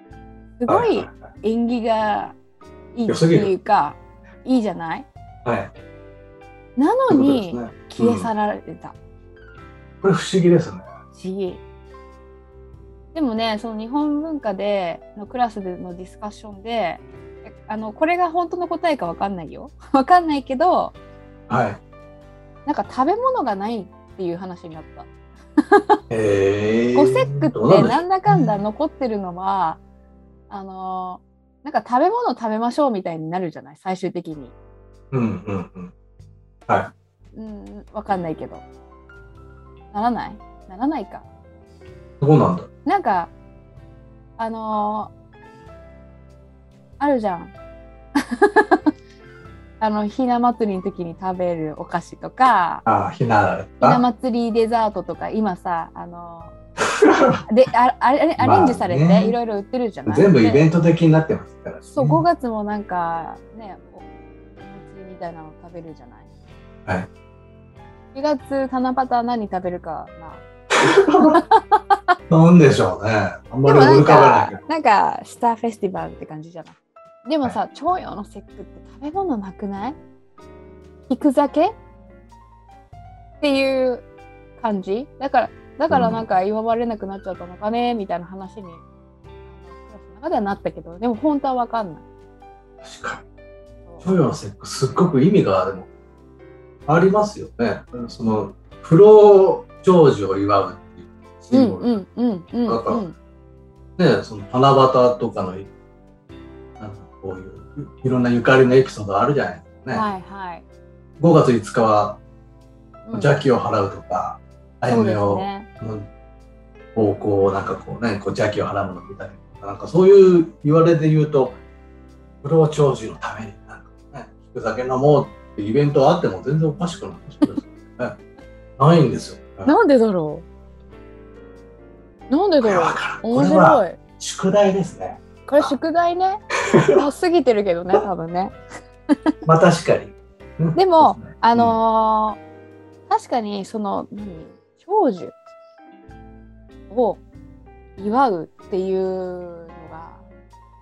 すごはいい縁起がいいっていうかいいじゃないはいはい。なのということですに、ね。消え去られた。これ不思議ですね。不思議。でもね、その日本文化でのクラスでのディスカッションで、えあのこれが本当の答えかわかんないよ。 わかんないけど、はい。なんか食べ物がないっていう話になった。えー、ゴセックどうなっんてでしょなんだかんだ残ってるのは、あのなんか食べ物食べましょうみたいになるじゃない最終的に。ううんうんうん。うん、わかんないけど。ならないならないか。どうなんだなんか、あのあるじゃん。 あの、ひな祭りの時に食べるお菓子とか、ああ、ひなひなあ祭りデザートとか、今さ、あの でああれアレンジされまあねていろいろ売ってるじゃない、全部イでベント的になってますから、ね。そう5月もなんかねお餅みたいなの食べるじゃないはい4月七夕は何食べるかななんでしょうね。あんまでもりな思いん浮かばないけかど。なんかスターフェスティバルって感じじゃないでもさ朝陽の節句って食べ物なくない行く酒っていう感じだからだからなんか祝われなくなっちゃったのかねみたいな話にあのクラスの中ではなったけどでも本当はわかんない確かに。トヨのセックすっごく意味があるの。ありますよね。その、不老成就を祝うっていうシうんンボル。うんうんうんなんかうんね、その七夕とかの、なんかこういう、いろんなゆかりのエピソードあるじゃないですかね。はいはい。 5月5日はうん邪気を払うとか、あやそうめですを、ね。の方向をなんかこうね、こう邪気を払うものみたいな、なんかそういう言われで言うと、不老長寿のために、なんかね、聞く酒飲もうってイベントあっても全然おかしくない。そうですよね ないんですよ、ね。なんでだろう。なんでこれだろわう。からん。こ面れは白い。宿題ですね。これ宿題ね。 もう過ぎてるけどね、多分ね。まあ確かに。うんでもそうすねあのー確かにその何長寿を祝うっていうのが